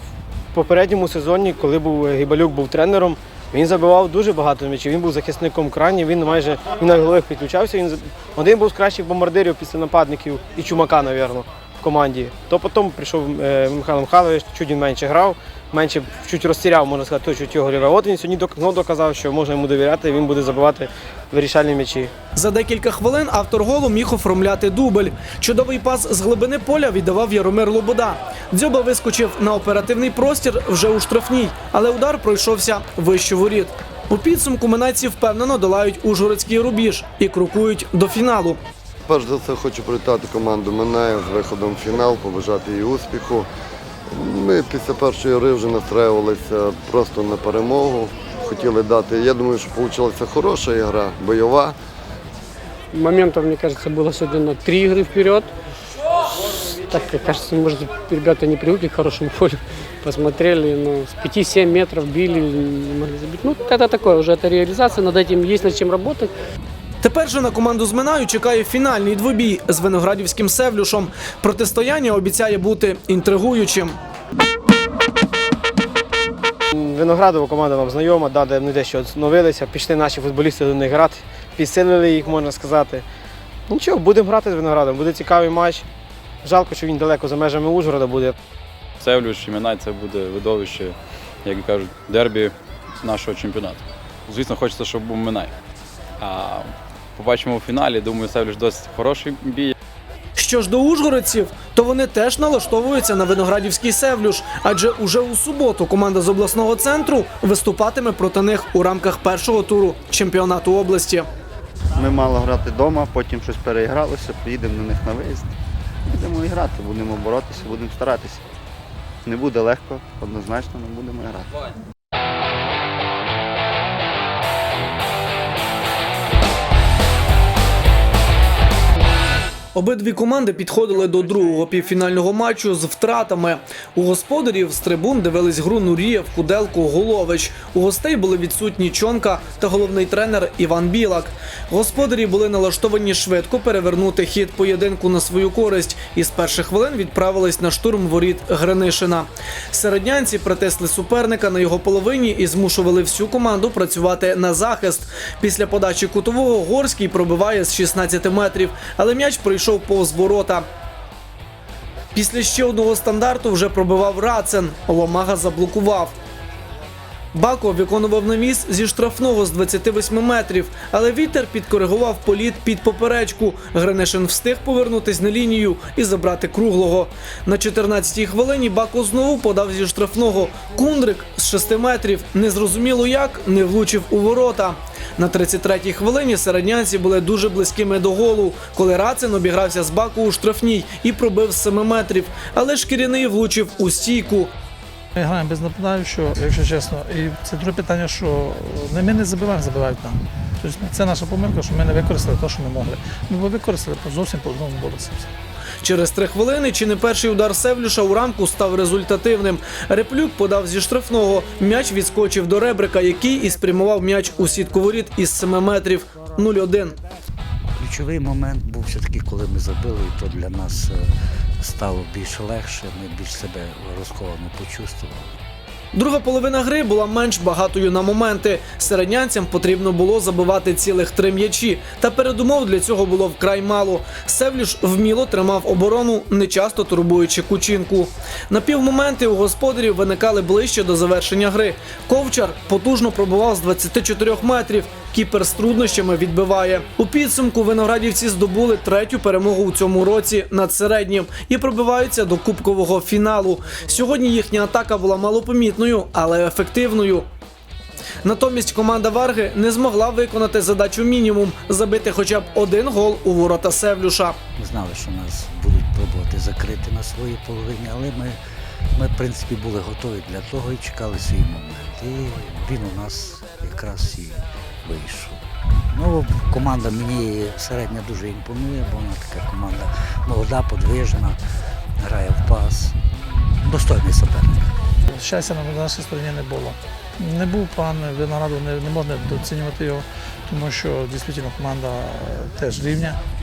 в попередньому сезоні, коли був Гібалюк був тренером, він забивав дуже багато м'ячів. Він був захисником крані, він майже він на голових підключався. Він один був з кращих бомбардирів після нападників і Чумака, мабуть, в команді. То потім прийшов е, Михайло Михайлович, чуть він менше грав. Менше чуть розтіряв, можна сказати, той чуть його. А от він сьогодні док- знову доказав, що можна йому довіряти, він буде забивати вирішальні м'ячі. За декілька хвилин автор голу міг оформляти дубль. Чудовий пас з глибини поля віддавав Яромир Лобода. Дзьоба вискочив на оперативний простір вже у штрафній, але удар пройшовся вище воріт. У підсумку минайці впевнено долають Ужгородський рубіж і крокують до фіналу. Перш за все хочу привітати команду Минаєв з виходом в фінал, побажати їй успіху. Ми після першої гри вже настраювалися просто на перемогу. Хотіли дати. Я думаю, що вийшла хороша гра, бойова. Моментов, мені кажется, было создано три игры вперед. Так, как кажется, может, ребята не привыкли к хорошему полю. Посмотрели, ну, с 5-7 метров били, не могли забить. Ну, это такое, уже это реализация, над этим есть над чем работать. Тепер же на команду з Минаю чекає фінальний двобій з виноградівським Севлюшом. Протистояння обіцяє бути інтригуючим. Виноградова команда вам знайома, да, де вони дещо оновилися, пішли наші футболісти до них грати, підсилили їх, можна сказати. Нічого, будемо грати з виноградом, буде цікавий матч. Жалко, що він далеко за межами Ужгорода буде. Севлюш і Минай це буде видовище, як кажуть, дербі нашого чемпіонату. Звісно, хочеться, щоб був Минай. А побачимо у фіналі. Думаю, Севлюш досить хороший бій. Що ж до ужгородців, то вони теж налаштовуються на виноградівський Севлюш, адже уже у суботу команда з обласного центру виступатиме проти них у рамках першого туру чемпіонату області. Ми мало грати вдома, потім щось переігралося, поїдемо на них на виїзд. Будемо і грати, будемо боротися, будемо старатися. Не буде легко, однозначно, але будемо грати. Обидві команди підходили до другого півфінального матчу з втратами. У господарів з трибун дивились гру Нурієв, Куделко, Голович. У гостей були відсутні Чонка та головний тренер Іван Білак. Господарі були налаштовані швидко перевернути хід поєдинку на свою користь і з перших хвилин відправились на штурм воріт Гринишина. Середнянці притисли суперника на його половині і змушували всю команду працювати на захист. Після подачі кутового Горський пробиває з 16 метрів, але м'яч пройшов повз ворота. Після ще одного стандарту вже пробивав Рацен. Ломага заблокував. Бако виконував навіс зі штрафного з 28 метрів, але вітер підкоригував політ під поперечку. Гринишин встиг повернутись на лінію і забрати круглого. На 14-й хвилині Бако знову подав зі штрафного. Кундрик з 6 метрів незрозуміло як не влучив у ворота. На 33-й хвилині середнянці були дуже близькими до голу, коли Рацин обігрався з Баку у штрафній і пробив з 7 метрів, але шкіряний влучив у стійку. Ми граємо без нападаючого, якщо чесно. І це друге питання, що не ми не забиваємо, забивають нам. Тобто це наша помилка, що ми не використали те, що ми могли. Ми б використали по зовсім по одному болоці. Через три хвилини чи не перший удар Севлюша у рамку став результативним. Реплюк подав зі штрафного. М'яч відскочив до ребрика, який і спрямував м'яч у сітку воріт із 7 метрів 0-1. Ключовий момент був все-таки, коли ми забили, і то для нас е, стало більш легше, ми більш себе розховано почувствували. Друга половина гри була менш багатою на моменти. Середнянцям потрібно було забивати цілих три м'ячі, та передумов для цього було вкрай мало. Севлюш вміло тримав оборону, не часто турбуючи кучинку. На півмоменти у господарів виникали ближче до завершення гри. Ковчар потужно пробував з 24 метрів. Кіпер з труднощами відбиває. У підсумку виноградівці здобули третю перемогу у цьому році над середнім і пробиваються до кубкового фіналу. Сьогодні їхня атака була малопомітною, але ефективною. Натомість команда Варги не змогла виконати задачу мінімум забити хоча б один гол у ворота Севлюша. Ми знали, що нас будуть пробувати закрити на своїй половині, але ми, ми в принципі, були готові для того і чекали свій момент. І він у нас якраз і вийшов. Ну, команда мені середня дуже імпонує, бо вона така команда молода, подвижна, грає в пас. Достойний суперник. Щастя на нашій стороні не було. Не був план винограду, не, не можна доцінювати його, тому що дійсно команда е, теж рівня.